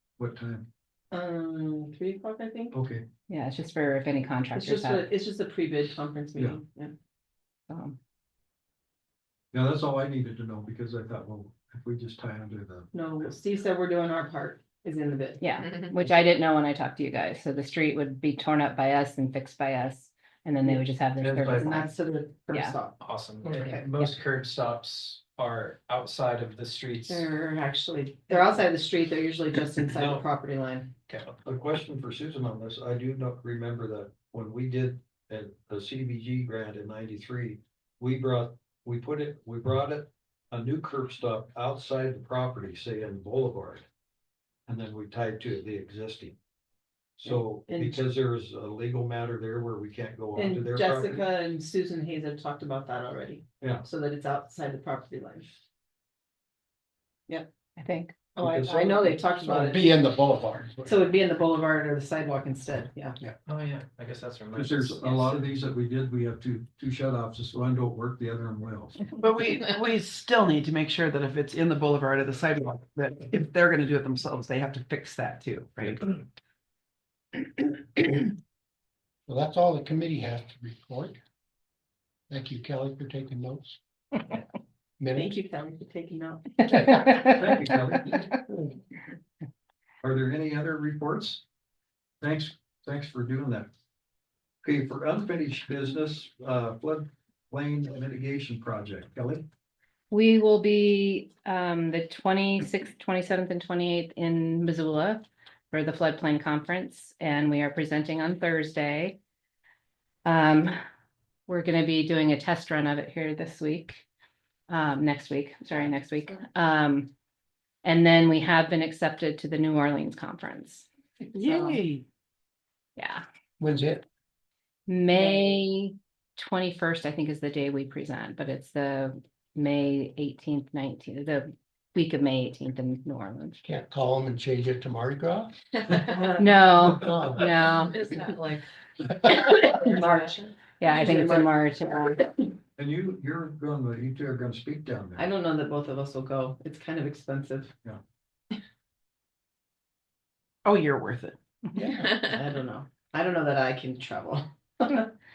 What time? Um, three o'clock, I think. Oh, Okay, Yeah, it's just for if any It's contractors just have. a, it's just a pre-bid conference Yeah. meeting. Yeah. um, now that's all I needed to know because I thought, well, if we just tie into the, No, Steve said we're doing our part is in the bid. Yeah, which I didn't know when I talked to you guys. So the street would be torn up by us and fixed by us. And then they would just have their And by- service And line. that's to the Yeah. first stop. Awesome. Okay. Most curb stops are outside of the streets. They're actually, they're outside the street. They're usually just inside the No. property line. Okay. a question for Susan on this. I do not remember that when we did a, a CBG grant in ninety-three. We brought, we put it, we brought it, a new curb stop outside the property, say in Boulevard. And then we tied to the existing. So And- because there is a legal matter there where we can't go onto And their property. Jessica and Susan Hayes have talked about that already. Yeah. So that it's outside the property line. I think. Oh, I, Because I know some- they've talked about it. Be in the boulevard. So it'd be in the boulevard or the sidewalk instead. Yeah. Oh, yeah, I guess that's. where mine Cause there's is. a lot of these that we did, we have two, two shut offs, this one don't work, the other one will. But we, we still need to make sure that if it's in the boulevard or the sidewalk, that if they're gonna do it themselves, they have to fix that too, right? Well, that's all the committee has to report. Thank you, Kelly, for taking notes. Thank Minutes. you, Kelly, for taking note. Thank you, Kelly. Are there any other reports? Thanks, thanks for doing that. Okay, for unfinished business, uh, floodplain mitigation project, Kelly? We will be um the twenty-sixth, twenty-seventh and twenty-eighth in Missoula for the floodplain conference and we are presenting on Thursday. Um, we're gonna be doing a test run of it here this week, um, next week, sorry, next week. Um, and then we have been accepted to the New Orleans conference. Yay. Yeah, When's it? May twenty-first, I think is the day we present, but it's the May eighteenth, nineteenth, the week of May eighteenth in New Orleans. Can't call them and change it to Mardi Gras? No, Oh, no, Is that like? March. yeah, I think it's in March. And you, you're going, you two are gonna speak down I there. don't know that both of us will go. It's kind of expensive. Oh, you're worth it. Yeah, I don't know. I don't know that I can travel.